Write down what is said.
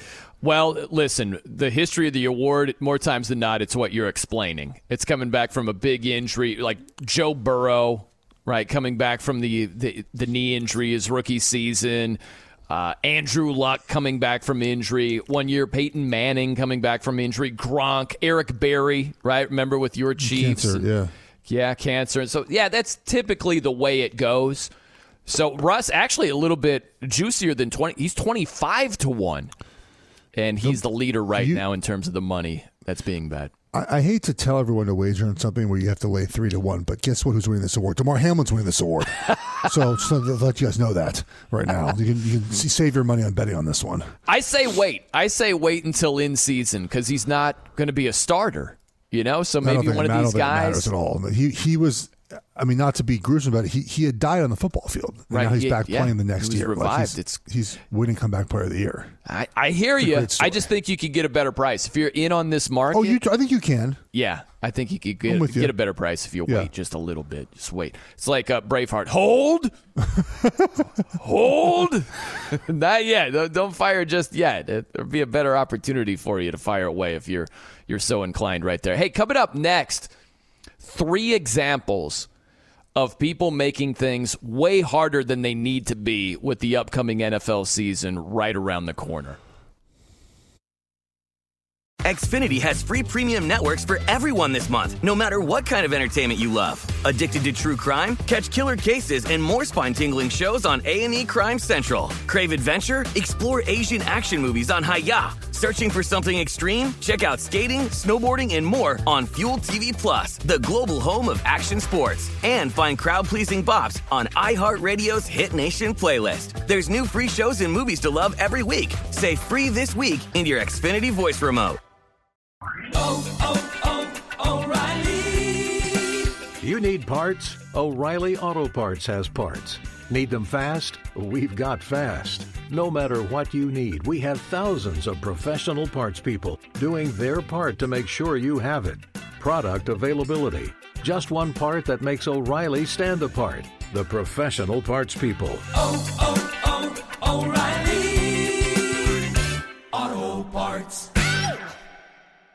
Well, listen, the history of the award, more times than not, it's what you're explaining. It's coming back from a big injury, like Joe Burrow, right? Coming back from the, the, the knee injury his rookie season. Uh, Andrew Luck coming back from injury. One year, Peyton Manning coming back from injury. Gronk, Eric Berry, right? Remember with your Chiefs? Cancer, yeah. Yeah, cancer. And so, yeah, that's typically the way it goes. So, Russ, actually a little bit juicier than 20. He's 25 to 1. And he's the leader right you- now in terms of the money that's being bet. I, I hate to tell everyone to wager on something where you have to lay three to one, but guess what? Who's winning this award? Damar Hamlin's winning this award. so just to let you guys know that right now, you can, you can save your money on betting on this one. I say wait. I say wait until in season because he's not going to be a starter. You know, so maybe one of these guys at all. He he was. I mean, not to be gruesome, but he he had died on the football field. And right, now he's he, back yeah, playing the next year. Revived. Like he's, it's he's winning comeback player of the year. I, I hear you. I just think you could get a better price if you're in on this market. Oh, you? I think you can. Yeah, I think you could get, get a better price if you Yeah. wait just a little bit. Just wait. It's like uh, Braveheart. Hold, hold. Not yet. Don't- Don't fire just yet. There'll be a better opportunity for you to fire away if you're you're so inclined right there. Hey, coming up next, three examples of people making things way harder than they need to be with the upcoming NFL season right around the corner. Xfinity has free premium networks for everyone this month, no matter what kind of entertainment you love. Addicted to true crime? Catch killer cases and more spine-tingling shows on A&E Crime Central. Crave adventure? Explore Asian action movies on Hi-YAH. Searching for something extreme? Check out skating, snowboarding, and more on Fuel TV Plus, the global home of action sports. And find crowd-pleasing bops on iHeartRadio's Hit Nation playlist. There's new free shows and movies to love every week. Say free this week in your Xfinity voice remote. Oh, oh, You need parts? O'Reilly Auto Parts has parts. Need them fast? We've got fast. No matter what you need, we have thousands of professional parts people doing their part to make sure you have it. Product availability. Just one part that makes O'Reilly stand apart. The professional parts people.